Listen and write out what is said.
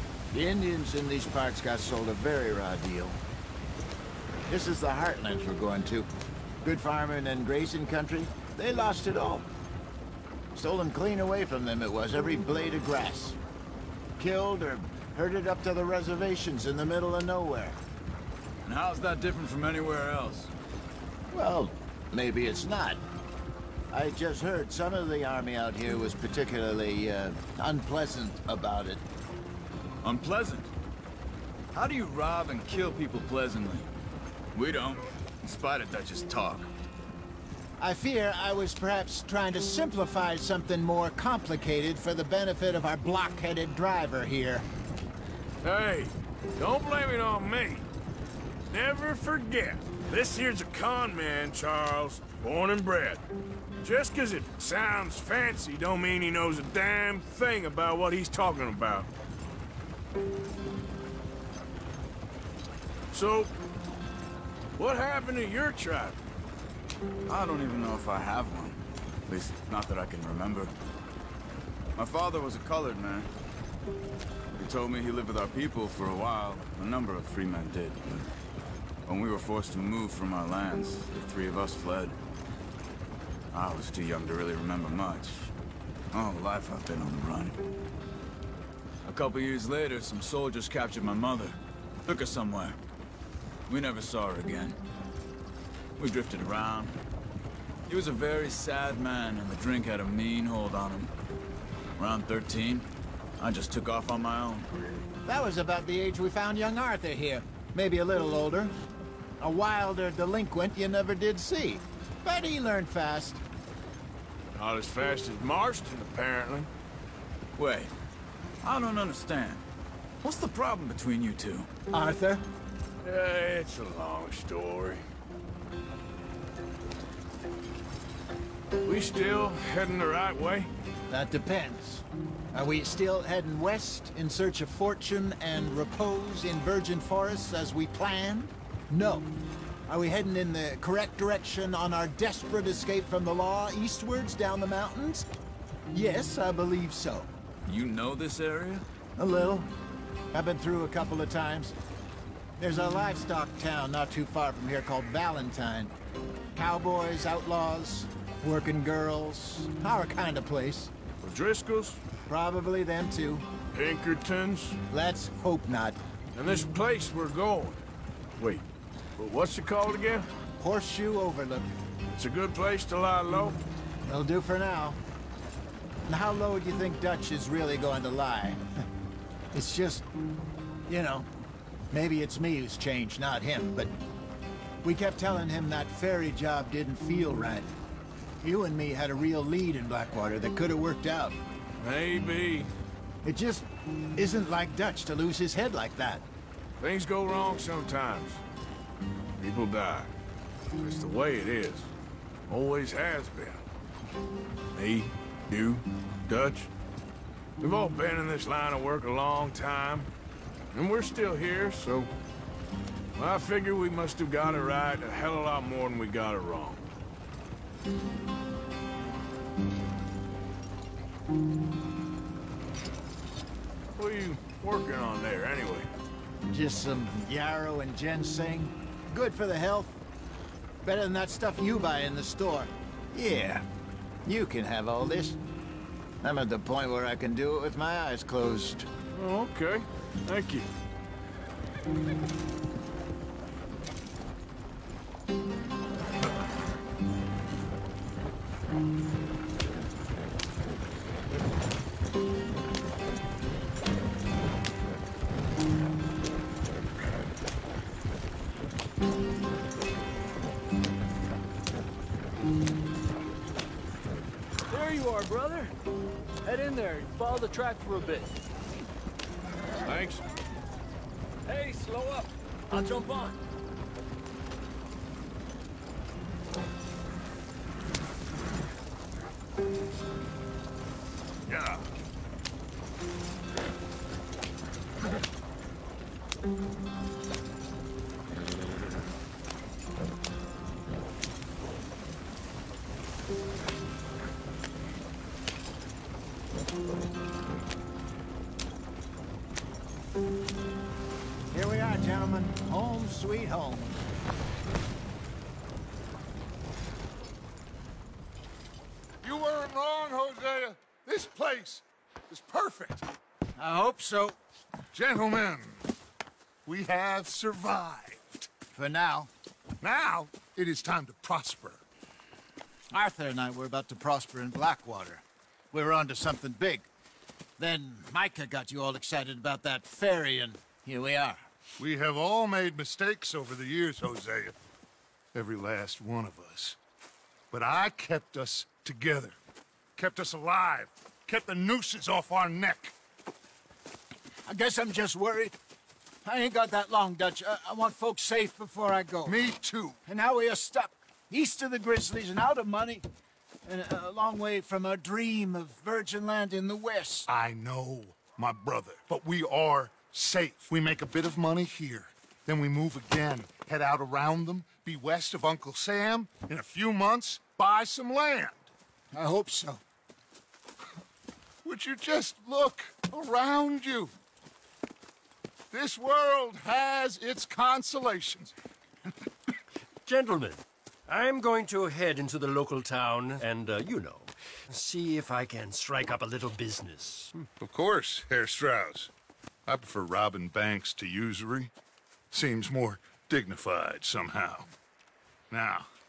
the Indians in these parts got sold a very raw deal. This is the heartlands we're going to. Good farming and grazing country, they lost it all. Stolen clean away from them it was, every blade of grass. Killed or herded up to the reservations in the middle of nowhere. And how's that different from anywhere else? Well, maybe it's not. I just heard some of the army out here was particularly, uh, unpleasant about it. Unpleasant? How do you rob and kill people pleasantly? We don't, in spite of Dutch's talk. I fear I was perhaps trying to simplify something more complicated for the benefit of our block-headed driver here. Hey, don't blame it on me. Never forget, this here's a con man, Charles, born and bred. Just 'cause it sounds fancy don't mean he knows a damn thing about what he's talking about. So, what happened to your tribe? I don't even know if I have one. At least, not that I can remember. My father was a colored man. He told me he lived with our people for a while. A number of free men did, but when we were forced to move from our lands, the three of us fled. I was too young to really remember much. All the life I've been on the run. A couple years later, some soldiers captured my mother. Took her somewhere. We never saw her again. We drifted around. He was a very sad man, and the drink had a mean hold on him. Around 13, I just took off on my own. That was about the age we found young Arthur here. Maybe a little older. A wilder delinquent you never did see. But he learned fast. Not as fast as Marston, apparently. Wait, I don't understand. What's the problem between you two? Arthur? Uh, it's a long story. We still heading the right way? That depends. Are we still heading west in search of fortune and repose in virgin forests as we planned? No. Are we heading in the correct direction on our desperate escape from the law eastwards down the mountains? Yes, I believe so. You know this area? A little. I've been through a couple of times. There's a livestock town not too far from here called Valentine. Cowboys, outlaws, working girls, our kind of place. Driscoll's? Probably them too. Pinkertons? Let's hope not. And this place we're going. Wait, but what's it called again? Horseshoe Overlook. It's a good place to lie low. It'll do for now. And how low do you think Dutch is really going to lie? it's just, you know, maybe it's me who's changed, not him, but we kept telling him that ferry job didn't feel right. You and me had a real lead in Blackwater that could have worked out. Maybe. It just isn't like Dutch to lose his head like that. Things go wrong sometimes. People die. It's the way it is. Always has been. Me, you, Dutch. We've all been in this line of work a long time. And we're still here, so... I figure we must have got it right a hell of a lot more than we got it wrong. What are you working on there, anyway? Just some yarrow and ginseng. Good for the health. Better than that stuff you buy in the store. Yeah, you can have all this. I'm at the point where I can do it with my eyes closed. Oh, okay. Thank you. There you are, brother. Head in there and follow the track for a bit. Thanks. Hey, slow up. I'll jump on. Yeah. Here we are, gentlemen. Home sweet home. You weren't wrong, Hosea. This place is perfect. I hope so. Gentlemen, we have survived. For now. Now, it is time to prosper. Arthur and I were about to prosper in Blackwater. We were on to something big. Then Micah got you all excited about that ferry, and here we are. We have all made mistakes over the years, Hosea. Every last one of us. But I kept us together. Kept us alive. Kept the nooses off our neck. I guess I'm just worried. I ain't got that long, Dutch. I, I want folks safe before I go. Me too. And now we are stuck, east of the Grizzlies and out of money, and uh, a long way from our dream of virgin land in the west. I know, my brother. But we are safe. We make a bit of money here. Then we move again, head out around them, be west of Uncle Sam. In a few months, buy some land. I hope so. Would you just look around you? This world has its consolations. Gentlemen, I'm going to head into the local town and, uh, you know, see if I can strike up a little business. Of course, Herr Strauss. I prefer robbing banks to usury. Seems more dignified somehow. Now,